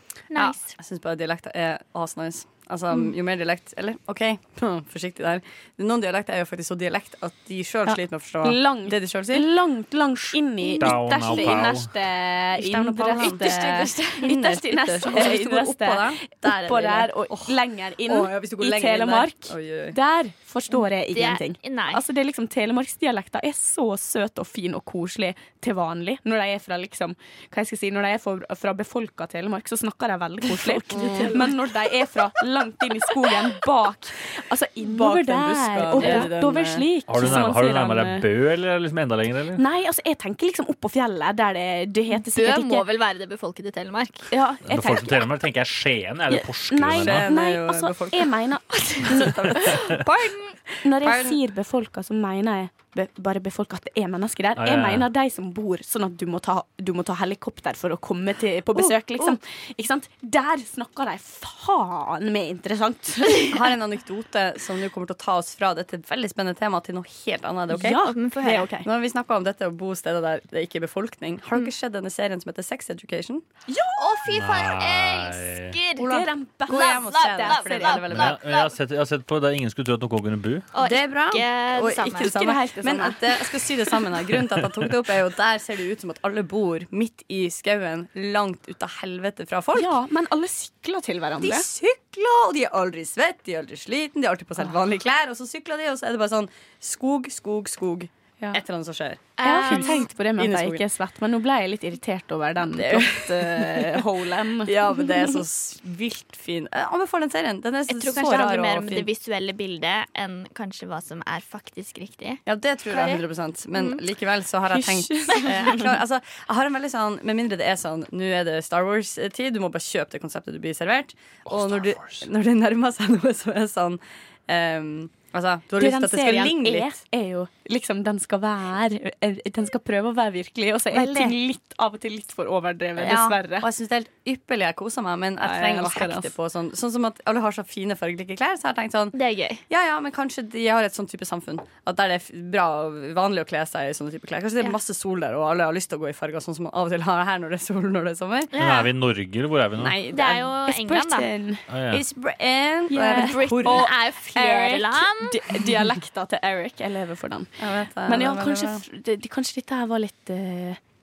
Ja, Nice. jeg syns bare dialekter er asnice. Altså, Jo mer dialekt Eller OK, forsiktig der. Noen dialekter er jo faktisk så dialekt at de sjøl Ja. sliter med å forstå Langt, det de sjøl sier. langt, langt inn i Down og ytterste, pow. innerste, innerste Ytterst innerst. Altså, hvis du går oppå der, der er Oppå det der dialekt. og Åh, lenger inn åh, ja, hvis du går i lenger inn der. Telemark. Oi, oi, oi. Der forstår jeg Det er- ingenting. nei. Altså, det er liksom, Telemarksdialekta er så søt og fin og koselig til vanlig. Når de er fra liksom, hva jeg skal si, når de er fra, fra befolka Telemark, så snakker de veldig koselig. Men når de er fra langt inn i skogen, bak Altså innover Bak den der buska, og nede i den, bortover eh, slik. Har du som man nærma- har du sier han, nærma eh, deg Bø, eller er det liksom enda lenger? Eller? Nei, altså jeg tenker liksom oppå fjellet, der det, det heter Bø sikkert må ikke vel være det befolkede Telemark. ja, jeg Når tenker, folk forteller meg, tenker jeg Skien. Er det Eh, Porsgrunn? Nei, eller noe? Skien er nei, jo altså, befolket. jeg mener Pardon! Når jeg Pardon. sier befolka, så mener jeg be, bare befolka at det er mennesker der. Ja, ja, Jeg ja. mener de som bor sånn at du må ta, du må ta helikopter for å komme til, Oh, på besøk, liksom. Ikke sant? Der snakker de faen meg interessant. Jeg har en anekdote som nå kommer til å ta oss fra dette veldig spennende temaet til noe helt annet. Er det ok? Mm. Ja, men få det er høre. ok. Nå har vi snakka om dette å bo steder der det ikke er befolkning. Har dere sett denne serien som heter Sex Education? Å, fy faen, Nei. jeg elsker! Det er den Gå hjem og beste. se den, for det er veldig, veldig bra. Men jeg, jeg, har sett, jeg har sett på det ingen skulle tro at noen kunne bo. Og Det er bra. ikke det Og samme. ikke det Ikke samme. det helt det Men samme. at det, jeg skal sy det sammen. her. Grunnen til at jeg tok det opp, er jo der ser det ut som at alle bor midt i skauen, langt ut av helvete fra folk. Ja, men alle sykler til De hverandre. sykler, og de er aldri svett, de er aldri sliten, de har alltid på seg vanlige klær, og så sykler de, og så er det bare sånn skog, skog, skog. Ja. Et eller annet som skjer. Jeg har ikke tenkt på det med Um, Inn i at jeg skogen. ikke er svett, men nå ble jeg litt irritert over den plott-holen. Ja, men det er så s- vilt fin. Jeg anbefaler den serien. Den er så, Jeg tror så kanskje det rar handler mer om og det fin. visuelle bildet enn kanskje hva som er faktisk riktig. Ja, det tror jeg Mm. 100 Men likevel så har jeg tenkt eh, jeg, klarer, altså, jeg har en veldig sånn Med mindre det er sånn Nå er det Star Wars-tid, du må bare kjøpe det konseptet du blir servert. Og når, du, når det nærmer seg noe som er sånn ehm, Altså, du har Det den lyst til at det skal serien ligne er, litt. er jo liksom Den skal være eh, Den skal prøve å være virkelig, og så er Veldig. ting litt, av og til litt for overdrevet, Ja, dessverre. Og jeg syns det er helt ypperlig jeg koser meg, men Nei, jeg jeg trenger å elsker det, hekte ass. på sånn. Sånn som at alle har så fine fargelike klær, så jeg har tenkt sånn Det er gøy. Ja, ja, men kanskje de har et sånn type samfunn. At der det er f- bra og vanlig å kle seg i sånne type klær. Kanskje det er Ja. masse sol der, og alle har lyst til å gå i farger, sånn som man av og til har her når det er sol når det er sommer. Men er vi i Norge, eller hvor er vi nå? Nei, Det er jo England, da. eh, Ah, ja. It's Britain. Yeah. Og jeg vet hvor- Britain er jo flere land. Eric, di dialekta til Eric. Jeg lever for den. Jeg vet det, Men det ja, er veldig kanskje, bra. f- det, det- kanskje dette her var litt eh,